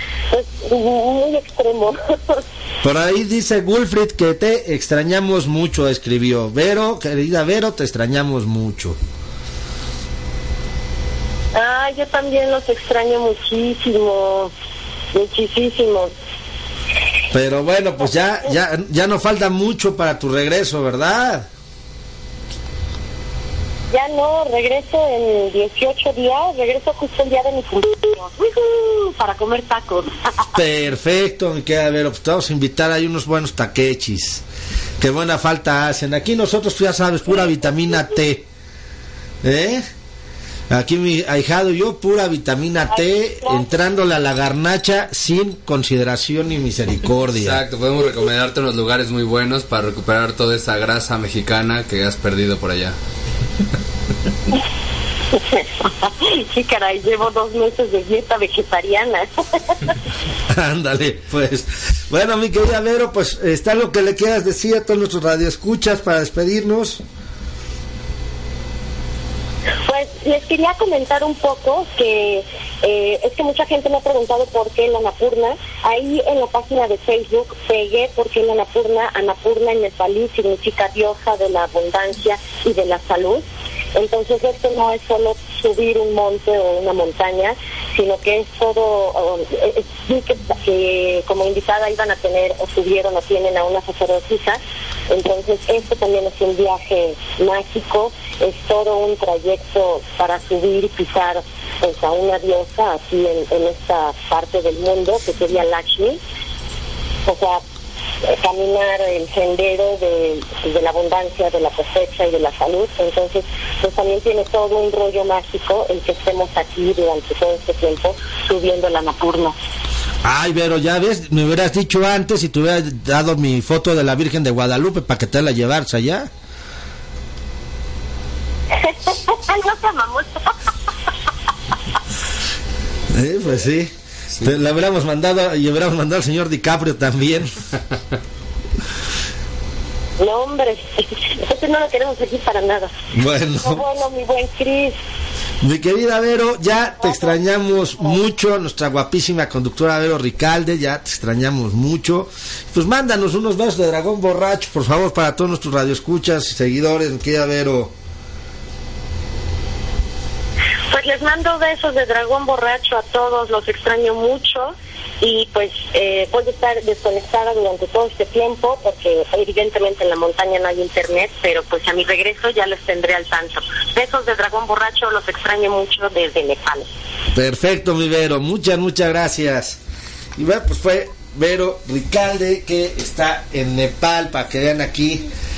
pues, muy extremo. Por ahí dice Wilfrid que te extrañamos mucho, escribió. Vero, querida Vero, te extrañamos mucho. Ah, yo también los extraño muchísimo, muchísimo. Pero bueno, pues ya, ya, ya no falta mucho para tu regreso, ¿verdad? Ya no, regreso en 18 días, regreso justo el día de mi cumpleaños, para comer tacos. Perfecto, mi querida Vero, pues vamos a invitar ahí unos buenos taquechis. Qué buena falta hacen. Aquí nosotros, tú ya sabes, pura vitamina T. ¿Eh? Aquí mi ahijado y yo, pura vitamina T, entrándole a la garnacha sin consideración ni misericordia. Exacto, podemos recomendarte unos lugares muy buenos para recuperar toda esa grasa mexicana que has perdido por allá. sí, caray, llevo dos meses de dieta vegetariana. Ándale, pues. Bueno, mi querida Vero, pues está lo que le quieras decir a todos nuestros radioescuchas para despedirnos. Pues les quería comentar un poco que eh, es que mucha gente me ha preguntado por qué la Anapurna. Ahí en la página de Facebook pegué por qué la Anapurna. Anapurna en nepalí significa diosa de la abundancia y de la salud. Entonces esto no es solo subir un monte o una montaña, sino que es todo, eh, que, que como invitada iban a tener o subieron o tienen a una sacerdotisa, entonces esto también es un viaje mágico, es todo un trayecto para subir y pisar pues, a una diosa aquí en, en esta parte del mundo que sería Lakshmi, o sea, caminar el sendero de, de la abundancia, de la cosecha y de la salud. Entonces, pues también tiene todo un rollo mágico el que estemos aquí durante todo este tiempo subiendo la Napurna. Ay, pero ya ves, me hubieras dicho antes y te hubiera dado mi foto de la Virgen de Guadalupe para que te la llevaras allá. no te amamos. Eh, pues sí. Te la hubiéramos mandado y hubiéramos mandado al señor DiCaprio también. No, hombre, este no lo queremos aquí para nada. Bueno. No, bueno, mi buen Cris. Mi querida Vero, ya te extrañamos mucho, nuestra guapísima conductora Vero Ricalde, ya te extrañamos mucho. Pues mándanos unos besos de dragón borracho, por favor, para todos nuestros radioescuchas y seguidores, mi querida Vero. Pues les mando besos de dragón borracho a todos, los extraño mucho y pues eh, voy a estar desconectada durante todo este tiempo porque evidentemente en la montaña no hay internet, pero pues a mi regreso ya les tendré al tanto. Besos de dragón borracho, los extraño mucho desde Nepal. Perfecto, mi Vero, muchas, muchas gracias. Y bueno, pues fue Vero Ricalde que está en Nepal, para que vean aquí.